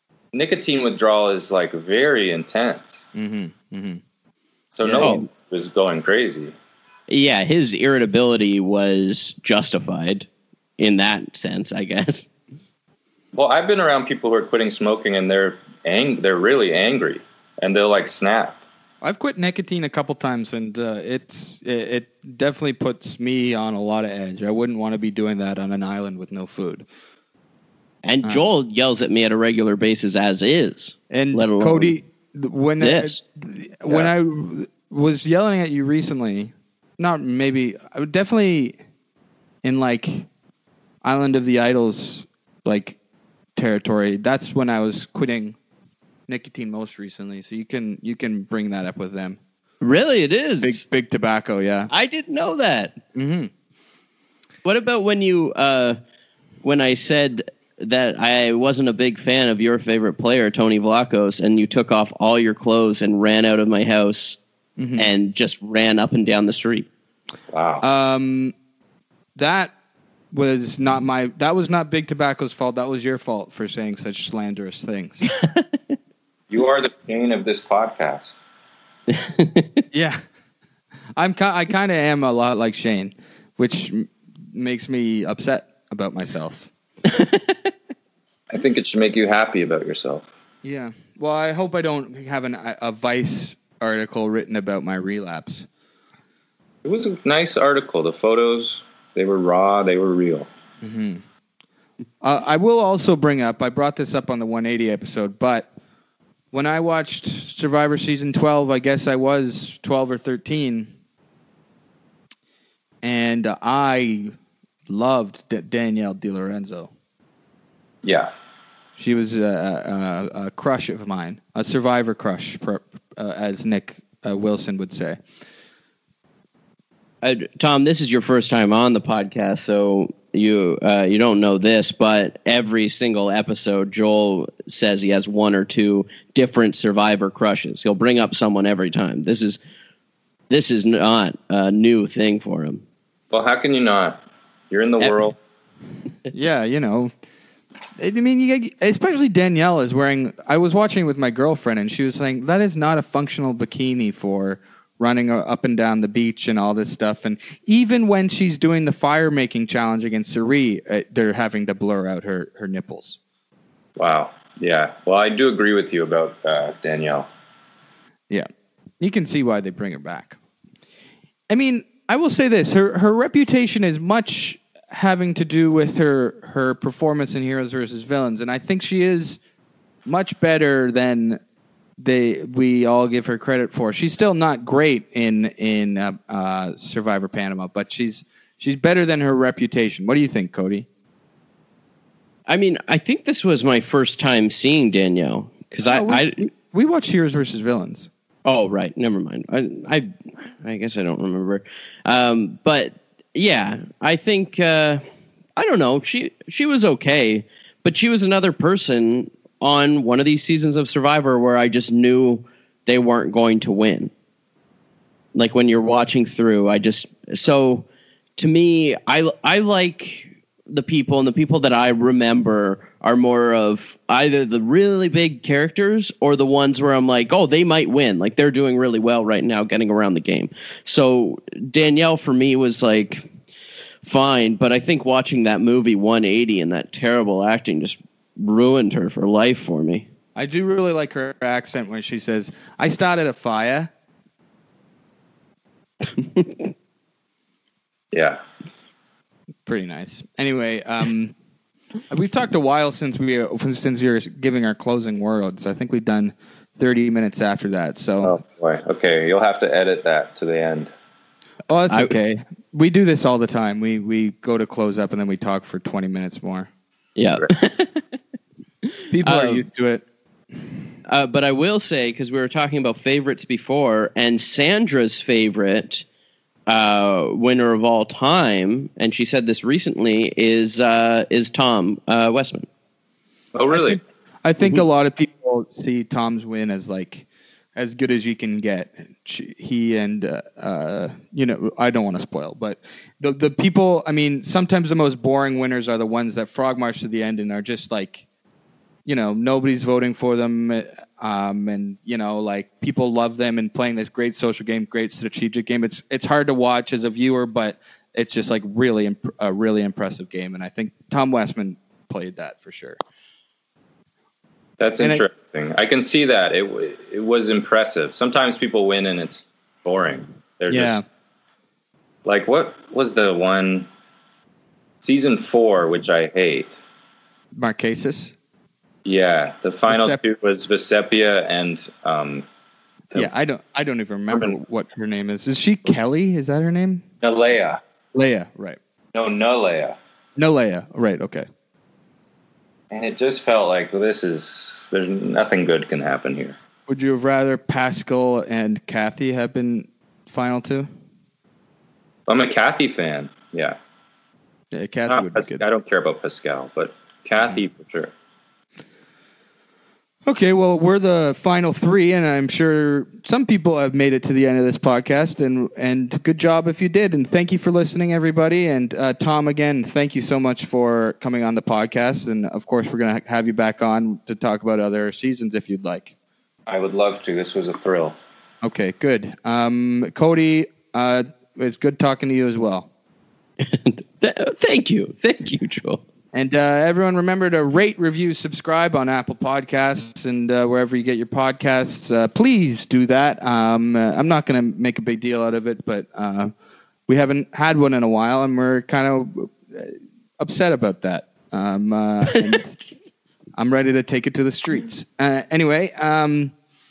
nicotine withdrawal is like very intense. Mm-hmm. Mm-hmm. So Yeah. no Oh. one was going crazy. Yeah, his irritability was justified in that sense, I guess. Well, I've been around people who are quitting smoking and they're ang- they're really angry and they'll like snap. I've quit nicotine a couple times, and uh, it's it, it definitely puts me on a lot of edge. I wouldn't want to be doing that on an island with no food. And Joel yells at me at a regular basis as is. And let alone Cody, th- when the- this. when I was yelling at you recently, not maybe, I would definitely in like Island of the Idols like territory. That's when I was quitting nicotine most recently. So you can you can bring that up with them. Really, it is. Big big tobacco, yeah. I didn't know that. Mm-hmm. What about when you, uh, when I said that I wasn't a big fan of your favorite player, Tony Vlachos, and you took off all your clothes and ran out of my house Mm-hmm. and just ran up and down the street? Wow. Um, that was not my. That was not Big Tobacco's fault. That was your fault for saying such slanderous things. you are the pain of this podcast. yeah, I'm. Ki- I kind of am a lot like Shane, which m- makes me upset about myself. I think it should make you happy about yourself. Yeah. Well, I hope I don't have an, a Vice article written about my relapse. It was a nice article. The photos, they were raw, they were real. Uh, I will also bring up. I brought this up on the 180 episode, but when I watched Survivor season 12, I guess I was 12 or 13, and I loved D- Danielle DiLorenzo. Yeah. She was a, a, a crush of mine, a survivor crush, pr- uh, as Nick uh, Wilson would say. Uh, Tom, this is your first time on the podcast, so you uh, you don't know this, but every single episode, Joel says he has one or two different Survivor crushes. He'll bring up someone every time. This is this is not a new thing for him. Well, how can you not? You're in the Yeah. world. yeah, you know. I mean, you, especially Danielle is wearing. I was watching with my girlfriend, and she was saying that is not a functional bikini for running uh, up and down the beach and all this stuff. And even when she's doing the fire making challenge against Suri, uh, they're having to blur out her her nipples. Wow. Yeah. Well, I do agree with you about uh, Danielle. Yeah. You can see why they bring her back. I mean, I will say this, her her reputation is much having to do with her her performance in Heroes versus Villains and I think she is much better than they we all give her credit for. She's still not great in in uh, uh, Survivor Panama, but she's she's better than her reputation. What do you think, Cody? I mean, I think this was my first time seeing Danielle because I, Oh, we, I we watch Heroes versus Villains. Oh right, never mind. I I, I guess I don't remember. Um, but yeah, I think uh, I don't know. She she was okay, but she was another person on one of these seasons of Survivor where I just knew they weren't going to win. Like when you're watching through, I just so to me, I I like the people and the people that I remember are more of either the really big characters or the ones where I'm like, oh, they might win. Like they're doing really well right now, getting around the game. So Danielle for me was like fine, but I think watching that movie 180 and that terrible acting just ruined her for life for me. I do really like her accent when she says, "I started a fire." Yeah. pretty nice. Anyway, um, We've talked a while since we since you're giving our closing words. I think we've done 30 minutes after that. So, Oh boy. Okay, you'll have to edit that to the end. oh, it's I- okay. We do this all the time. We we go to close up and then we talk for 20 minutes more. Yeah. People are Um, used to it. Uh, but I will say because we were talking about favorites before, and Sandra's favorite uh, winner of all time, and she said this recently is uh, is Tom uh, Westman. Oh really? I think a lot of people see Tom's win as like as good as you can get. Ch- He and uh, uh, you know I don't want to spoil, but the the people. I mean, sometimes the most boring winners are the ones that frog march to the end and are just like, you know, nobody's voting for them, um, and you know, like people love them and playing this great social game, great strategic game. It's it's hard to watch as a viewer, but it's just like really imp- a really impressive game, and I think Tom Westman played that for sure. That's And I- interesting. I, can see that. It w- it was impressive. Sometimes people win and it's boring. They're Yeah. just like what was the one season 4 which I hate. Marquesas. Yeah, the final Vicep- two was Vesepia and um Yeah, I don't. I don't even remember Urban- what her name is. Is she Kelly? Is that her name? Nalea. Leia, right? No, Nalea. No, Leia, right? Okay. And it just felt like well, this is there's nothing good can happen here. Would you have rather Pascal and Kathy have been final two? I'm a Kathy fan. Yeah. Yeah, Kathy Not would Pas- be I good. Mm-hmm. don't care about Pascal, but Kathy for sure. Okay, well, we're the final three, and I'm sure some people have made it to the end of this podcast. And and good job if you did. And thank you for listening, everybody. And uh, Tom, again, thank you so much for coming on the podcast. And of course, we're gonna ha- have you back on to talk about other seasons if you'd like. I would love to. This was a thrill. Okay, good. Um, Cody, uh, it's good talking to you as well. Th- thank you, thank you, Joel. And uh, everyone, remember to rate, review, subscribe on Apple Podcasts and uh, wherever you get your podcasts. Uh, please do that. Um, uh, I'm not going to make a big deal out of it, but uh, we haven't had one in a while, and we're kind of uh, upset about that. Um, uh, and I'm ready to take it to the streets. Uh, anyway, um,